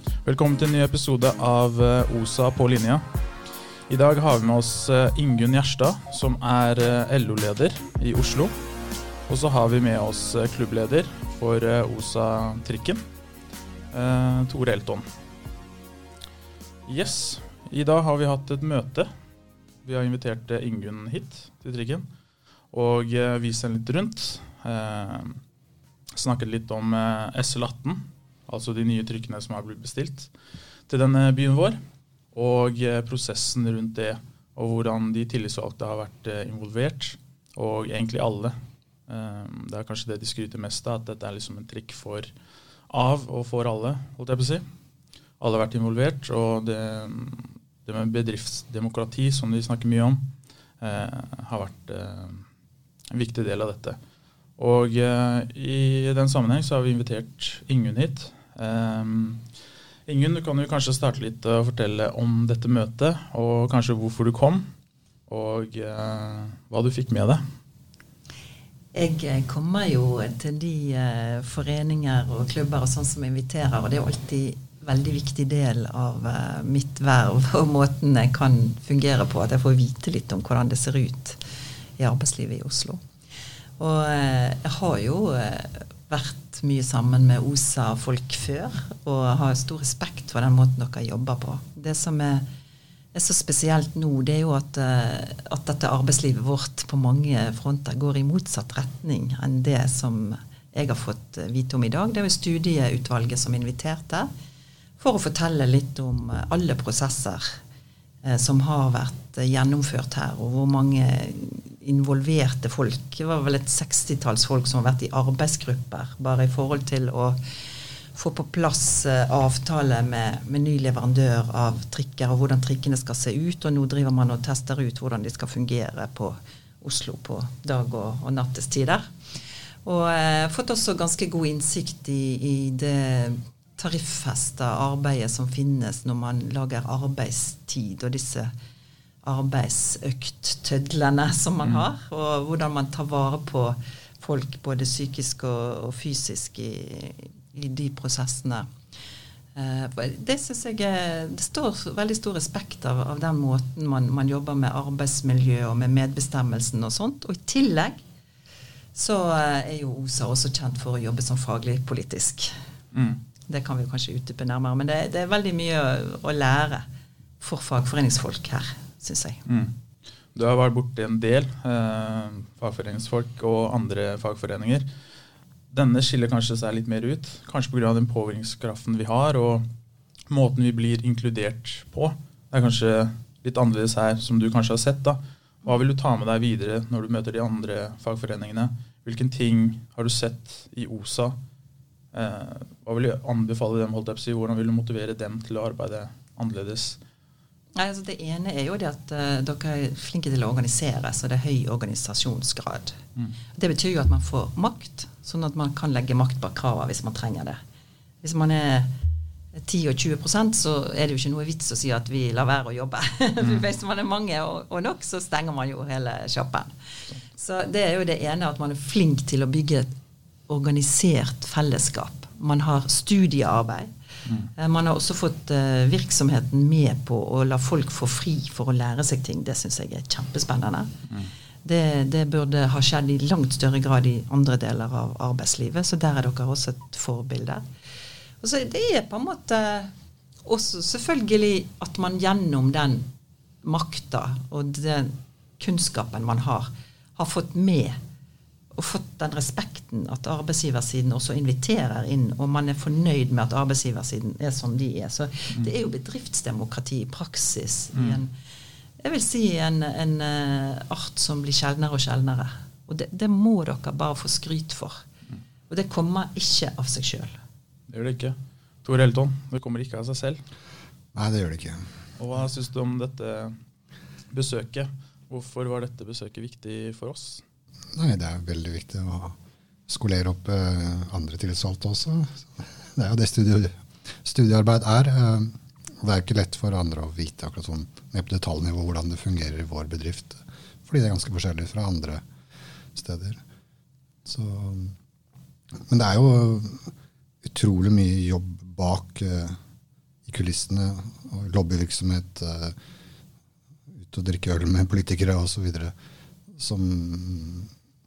Velkommen til en ny episode av eh, OSA på linja. I dag har vi med oss eh, Ingunn Gjerstad, som er eh, LO-leder i Oslo. Og så har vi med oss klubbleder for OSA-trikken, eh, Tore Elton. Yes, i dag har vi hatt et møte. Vi har invitert Ingunn hit til trikken og vist henne litt rundt. Snakket litt om eh, SL18, altså de nye trykkene som har blitt bestilt til denne byen vår. Og eh, prosessen rundt det, og hvordan de tillitsvalgte har vært eh, involvert. Og egentlig alle. Eh, det er kanskje det de skryter mest av, at dette er liksom en trikk for av og for alle, holdt jeg på å si. Alle har vært involvert, og det, det med bedriftsdemokrati, som de snakker mye om, har vært en viktig del av dette. Og i den sammenheng så har vi invitert Ingunn hit. Um, Ingunn, du kan jo kanskje starte litt og fortelle om dette møtet, og kanskje hvorfor du kom, og uh, hva du fikk med deg. Jeg eh, kommer jo til de eh, foreninger og klubber og sånn som inviterer, og det er alltid alltid veldig viktig del av eh, mitt verv og måten jeg kan fungere på, at jeg får vite litt om hvordan det ser ut i arbeidslivet i Oslo. Og eh, jeg har jo eh, mye sammen med OSA og folk før, og har stor respekt for den måten dere jobber på. Det som er, er så spesielt nå, det er jo at, eh, at dette arbeidslivet vårt på mange fronter går i motsatt retning enn det som jeg har fått eh, vite om i dag. Det er jo studieutvalget som inviterte for å fortelle litt om eh, alle prosesser som har vært gjennomført her, og hvor mange involverte folk. Det var vel et sekstitalls folk som har vært i arbeidsgrupper bare i forhold til å få på plass eh, avtale med, med ny leverandør av trikker, og hvordan trikkene skal se ut. Og nå driver man og tester ut hvordan de skal fungere på Oslo på dag- og, og nattestider. Og eh, fått også ganske god innsikt i, i det tariffesta arbeidet som finnes når man lager arbeidstid, og disse arbeidsøkttødlene som man har, og hvordan man tar vare på folk både psykisk og, og fysisk i, i de prosessene. Eh, det synes jeg det står veldig stor respekt av, av den måten man, man, jobber med arbeidsmiljø og med medbestemmelsen og sånt. Og i tillegg så eh, er jo OSA også kjent for å jobbe som faglig politisk. Mm. Det kan vi kanskje utdype nærmere. Men det, det, er veldig mye å, å lære for fagforeningsfolk her, syns jeg. Mm. Du har vært borti en del eh, fagforeningsfolk og andre fagforeninger. Denne skiller kanskje seg litt mer ut, kanskje pga. den påvirkningskraften vi har og måten vi blir inkludert på. Det er kanskje litt annerledes her, som du kanskje har sett. da. Hva vil du ta med deg videre når du møter de andre fagforeningene? Hvilke ting har du sett i OSA? Eh, hva vil du anbefale dem? holdt jeg på å si? Hvordan vil du motivere dem til å arbeide annerledes? Nei, altså det ene er jo det at uh, dere er flinke til å organisere, så det er høy organisasjonsgrad. Mm. Det betyr jo at man får makt, sånn at man kan legge makt bak kravene hvis man trenger det. Hvis man er 10 og 20% så er det jo ikke noe vits å si at vi lar være å jobbe. Mm. hvis man er mange og, og, nok, så stenger man jo hele sjappen. Så det er jo det ene, at man er flink til å bygge et organisert fellesskap. Man har studiearbeid. Mm. Man har også fått uh, virksomheten med på å la folk få fri for å lære seg ting. Det syns jeg er kjempespennende. Mm. Det, det, burde ha skjedd i langt større grad i andre deler av arbeidslivet. Så der er dere også et forbilde. Og så Det er på en måte også selvfølgelig at man gjennom den makta og den kunnskapen man har, har fått med og fått den respekten at arbeidsgiversiden også inviterer inn, og man er fornøyd med at arbeidsgiversiden er som de er. Så det er jo bedriftsdemokrati i praksis i mm. en jeg vil si en, en uh, art som blir sjeldnere og sjeldnere. Og det, det, må dere bare få skryt for. Mm. Og det kommer ikke av seg sjøl. Det gjør det ikke. Tor Helton, det kommer ikke av seg selv. Nei, det gjør det ikke. Og Hva syns du om dette besøket? Hvorfor var dette besøket viktig for oss? Nei, det er veldig viktig å skolere opp uh, andre tillitsvalgte også. Det er jo det studie, studiearbeid er. Uh, det er ikke lett for andre å vite akkurat sånn ned på detaljnivå hvordan det fungerer i vår bedrift. Fordi det er ganske forskjellig fra andre steder. Så, men det er jo utrolig mye jobb bak uh, i kulissene, og lobbyvirksomhet, uh, ut og drikke øl med politikere osv., som,